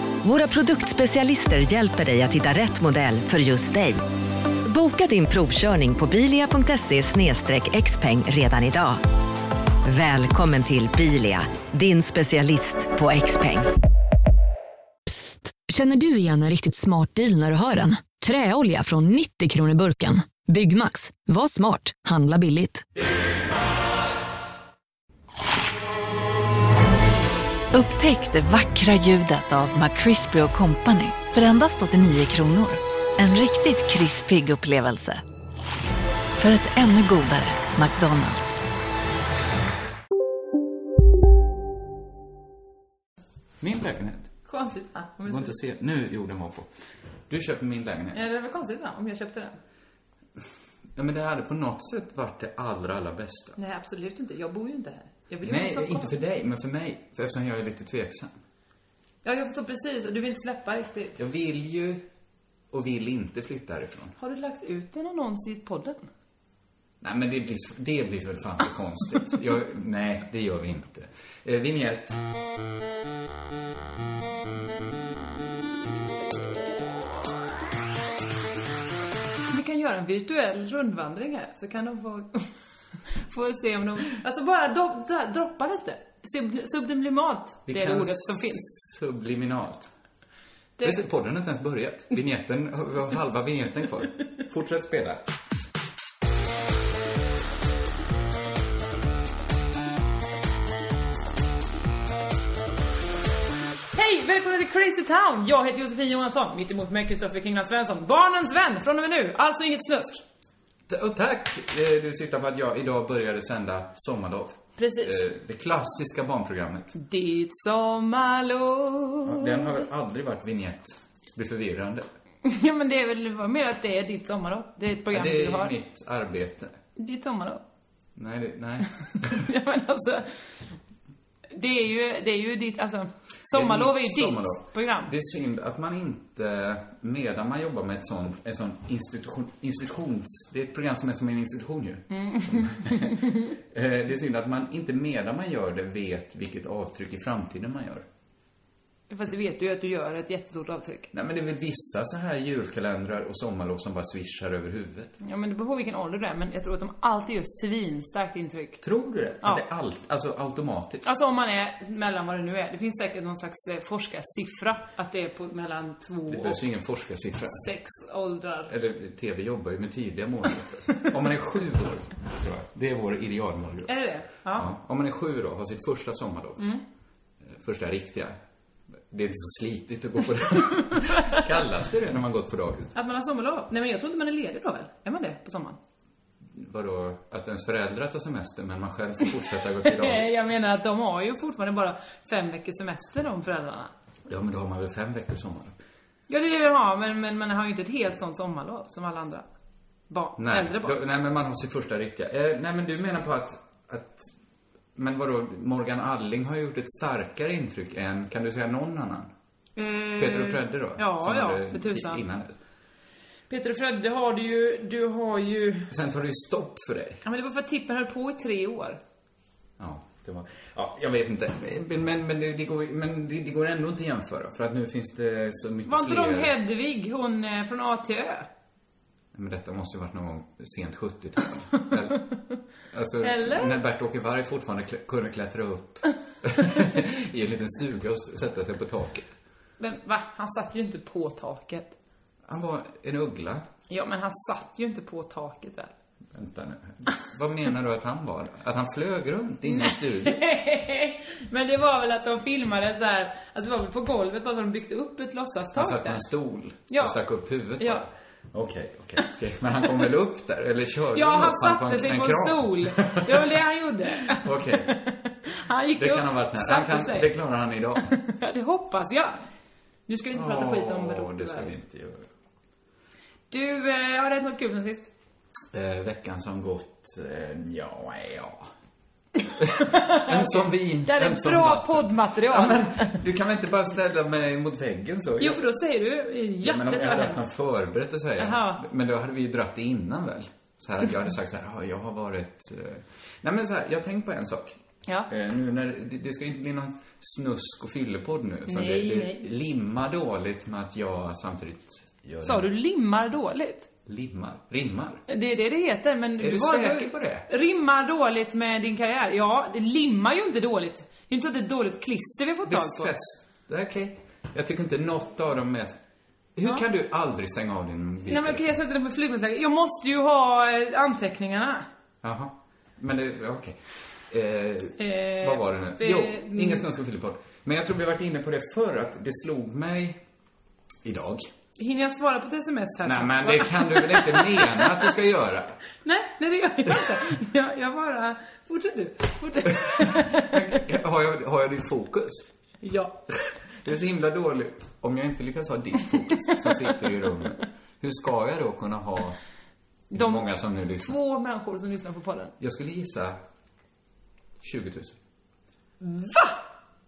Våra produktspecialister hjälper dig att hitta rätt modell för just dig. Boka din provkörning på bilia.se xpeng redan idag. Välkommen till Bilia, din specialist på XPeng. Psst! Känner du igen en riktigt smart deal när du hör den? Träolja från 90 kronor i burken. Byggmax, var smart, handla billigt. Upptäck det vackra ljudet av McCrispy Company för endast 89 kronor. En riktigt krispig upplevelse. För ett ännu godare McDonalds. Min lägenhet? Konstigt Ah, va? Om Det jag går inte skulle... att se. Nu, jo den var på. Du köper min lägenhet. ja, det var konstigt va? Om jag köpte den? Ja, men det hade på något sätt varit det allra, allra bästa. Nej, absolut inte. Jag bor ju inte här. Jag vill ju vara i Nej, Stockholm. inte för dig, men för mig. För eftersom jag är lite tveksam. Ja, jag förstår precis. Du vill inte släppa riktigt. Jag vill ju och vill inte flytta härifrån. Har du lagt ut en annons i podden? Nej, men det blir, det blir väl fan för konstigt. Jag, nej, det gör vi inte. Eh, vignett. Vi kan göra en virtuell rundvandring här, så kan de få... få se om de... Alltså bara do... där, droppa lite. Sub... Sublimat, det är det ordet som finns. Subliminalt. Det... Just det, podden har inte ens börjat. Vignetten, vi har halva vignetten kvar. Fortsätt spela. Hej! Välkommen till Crazy Town! Jag heter Josefin Johansson, mitt emot mig Kristoffer Kringland Svensson, barnens vän från och med nu. Alltså inget snusk. Ta- Och tack! Eh, Du syftar på att jag idag började sända Sommarlov. Precis. Eh, Det klassiska barnprogrammet. Ditt sommarlov. Den har väl aldrig varit vignett. Det blir förvirrande. Ja men det är väl mer att det är ditt sommarlov. Det är ett program det du är har. mitt arbete. Ditt sommarlov. Nej, det, nej. ja men alltså. Det är ju, det är ju ditt, alltså. Sommarlov är ju mitt ditt sommarlov. program. Det är synd att man inte, medan man jobbar med ett sånt, ett sånt institution, institutions... Det är ett program som är som en institution ju. Mm. Eh, det är synd att man inte medan man gör det vet vilket avtryck i framtiden man gör. Fast det vet du ju att du gör ett jättestort avtryck. Nej, men det är väl vissa så här julkalendrar och sommarlov som bara swishar över huvudet. Ja men det beror på vilken ålder du är. Men jag tror att de alltid gör svinstarkt intryck. Tror du det? Ja. Att det allt, alltså automatiskt? Alltså om man är mellan vad det nu är. Det finns säkert någon slags eh, forskarsiffra. Att det är på mellan två Det och behövs ju ingen forskarsiffra. sex åldrar. Eller TV jobbar ju med tydliga målgrupper. Om man är sju år, tror jag. Det är vår idealmålgrupp. Är det det? Ja. Ja. Om man är sju då, har sitt första sommarlov. Eh, Första riktiga. Det är inte så slitigt att gå på det. Kallas det det när man gått på dagis? Att man har sommarlov? Nej men jag tror inte man är ledig då väl? Är man det på sommaren? Vadå, att ens föräldrar tar semester men man själv får fortsätta gå till Nej, dagis? jag menar att de har ju fortfarande bara fem veckors semester de föräldrarna. Ja, men då har man väl fem veckors sommarlov? Ja, det är det vi har, men, men man har ju inte ett helt sånt sommarlov som alla andra barn, Nej, äldre barn. då, nej men man har sitt första riktiga. Eh, nej men du menar på att, att men vadå, Morgan Alling har gjort ett starkare intryck än, kan du säga någon annan? Eh, Peter och Fredde då? Ja, Som ja, hade för tusan. Innan. Peter och Fredde har du ju, du har ju... Sen tar det ju stopp för dig. Ja, men det var för att Tippen höll på i tre år. Ja, det var, ja, jag vet inte. Men, men, men, det, det går, ju- men det, det går ändå inte att jämföra, för att nu finns det så mycket Var inte fler. de Hedvig, hon eh, från A till Ö? Men detta måste ju varit någon gång sent 70-tal. Eller- alltså, Eller? när Bert-Åke Varg fortfarande klä, kunde klättra upp i en liten stuga och s- sätta sig på taket. Men va? Han satt ju inte på taket. Han var en uggla. Ja, men han satt ju inte på taket väl? Vänta nu. Vad menar du att han var? Att han flög runt inne i studion? Men det var väl att de filmade så här, alltså det var väl på golvet då, så de byggt upp ett Han låtsastak satt på där. en stol Ja. och stack upp huvudet Ja. bara. Okej, okej. okej. Men han kom väl upp där? Eller körde Ja, upp han på satte sig på en kran? stol. Det var väl det han gjorde. Okej. Han gick Det upp, kan ha varit när. Han satte kan, sig. det klarar han idag. Ja, det hoppas jag. Nu ska vi inte prata skit om Åh, Robert det ska vi Berg. inte göra. Du, eh, har det hänt något kul sen sist? Eh, veckan som gått, eh, ja, ja. Ömsom vin, Det här är ömsom bra vatten. poddmaterial. Ja, men, du kan väl inte bara ställa mig mot väggen så? Jo, för då säger du, eh, ja, Ja, men om detta jag har hade haft hänt. något förberett att säga. Jaha. Men då hade vi ju dratt det innan väl? Så här att jag hade sagt så här, "Ja, jag har varit... eh." Nej men så här, jag har tänkt på en sak. Ja. Eh, nu när, det, det ska ju inte bli någon snusk och fyllepodd nu. Så Nej, det, det nej. limmar dåligt med att jag samtidigt gör Sa du limmar dåligt? limmar, rimmar. Det är det det heter, men... Är du säker på det? Rimmar dåligt med din karriär? Ja, det limmar ju inte dåligt. Det är inte så att det är ett dåligt klister vi har fått tag Det på. fest. Okej. Jag tycker inte något av dem är... Hur kan du aldrig stänga av din mobil? Nej men okej, jag sätter den på flygplansläge. Jag måste ju ha eh, anteckningarna. Jaha. Men det, okej. Eh, Eh, vad var det nu? eh, jo, mm. ingen snusk och fyllepodd. Men jag tror vi har varit inne på det förr, att det slog mig idag. Hinner jag svara på ett sms här Nej sen? men det kan du väl inte mena att du ska göra? nej, nej det gör jag inte. Jag, jag bara... Fortsätt du. Fortsätt. Har jag, har jag ditt fokus? ja. Det är så himla dåligt. Om jag inte lyckas ha ditt fokus som sitter i rummet, hur ska jag då kunna ha De många som nu lyssnar? två människor som lyssnar på podden. Jag skulle gissa 20 000. Va?